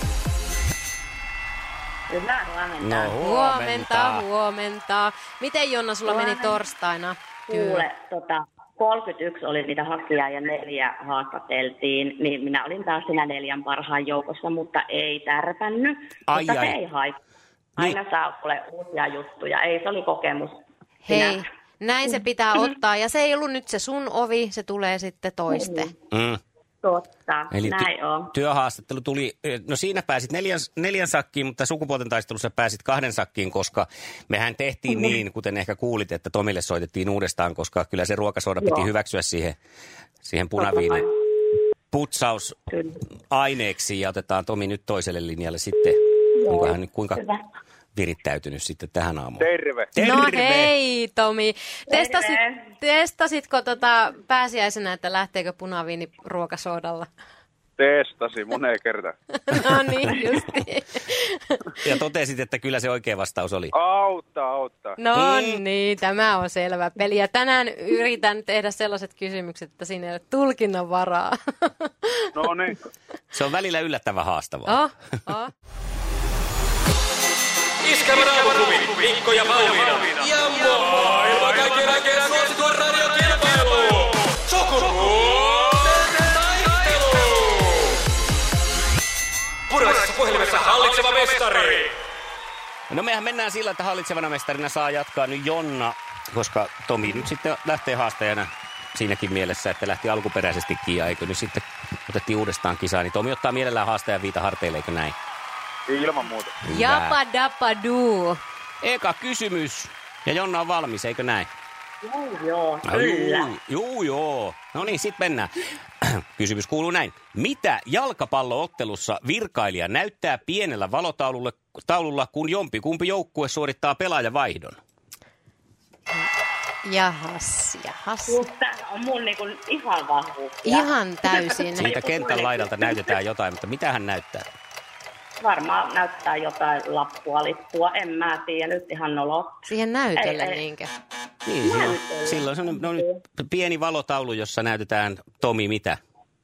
Hyvää huomenta. No Huomenta, huomenta. huomenta. Miten Jonna sulla meni Huomenta. torstaina? Kuule, tota, 31 oli niitä hakijaa ja neljä haastateltiin, niin minä olin taas siinä neljän parhaan joukossa, mutta ei tärpännyt. Ai, mutta se ai. Niin. ei haittaa. Aina saa kuule uusia juttuja. Ei, se oli kokemus. Hei, Sinä- näin se pitää Mm-hmm. ottaa. Ja se ei ollut nyt se sun ovi, se tulee sitten toisten. Mm-hmm. Mm. Totta, Eli näin ty- on. työhaastattelu tuli, no siinä pääsit neljän, neljän sakkiin, mutta sukupuolten taistelussa pääsit kahden sakkiin, koska mehän Mhm. tehtiin niin, kuten ehkä kuulit, että Tomille soitettiin uudestaan, koska kyllä se ruokasoda piti Joo. hyväksyä siihen, siihen punaviinen putsaus Kyllä. aineeksi ja otetaan Tomi nyt toiselle linjalle sitten. Onko hän nyt kuinka Hyvä. virittäytynyt sitten tähän aamuun? Terve. No hei Tomi, Testasit, Terve. testasitko tota pääsiäisenä, että lähteekö punaviini ruokasoodalla? Testasi moneen kertaan. No niin, justiin. Ja totesit, että kyllä se oikea vastaus oli. Auttaa, auttaa. No niin, tämä on selvä peli. Ja tänään yritän tehdä sellaiset kysymykset, että siinä ei ole tulkinnan varaa. No niin. Se on välillä yllättävän haastavaa. Oh, oh. Iskävä raamuklubi, Mikko ja Pauliina. Ja maailman kaikkien aikeen suosituen radiokilpailu. Sukupuolten taistelu. Puraisessa puhelimessa hallitseva mestari. No mehän mennään sillä, että hallitsevana mestarina saa jatkaa nyt Jonna, koska Tomi nyt sitten lähtee haastajana siinäkin mielessä, että lähti alkuperäisestikin ja eikö nyt sitten otettiin uudestaan kisaa, niin Tomi ottaa mielellään haastajan viita harteille, eikö näin? Ilman muuta. Hyvä. Japa dapa duu. Eka kysymys. Ja Jonna on valmis, eikö näin? Joo, joo, No, kyllä. Juu, juu, joo. No niin, sitten mennään. Kysymys kuuluu näin. Mitä jalkapalloottelussa virkailija näyttää pienellä valotaululla, taululla, kun jompi kumpi joukkue suorittaa pelaajavaihdon? Jahas, jahas. Just tää on mun niinku ihan vahvuus. Ihan täysin. Siitä kentän laidalta näytetään jotain, mutta mitä hän näyttää? Varmaan näyttää jotain lappua, lippua. En mä tiedä, nyt ihan nolo. Siihen näytölle Ei, ei. niinkö? Niin, siinä, silloin se on no, nyt pieni valotaulu, jossa näytetään Tomi mitä.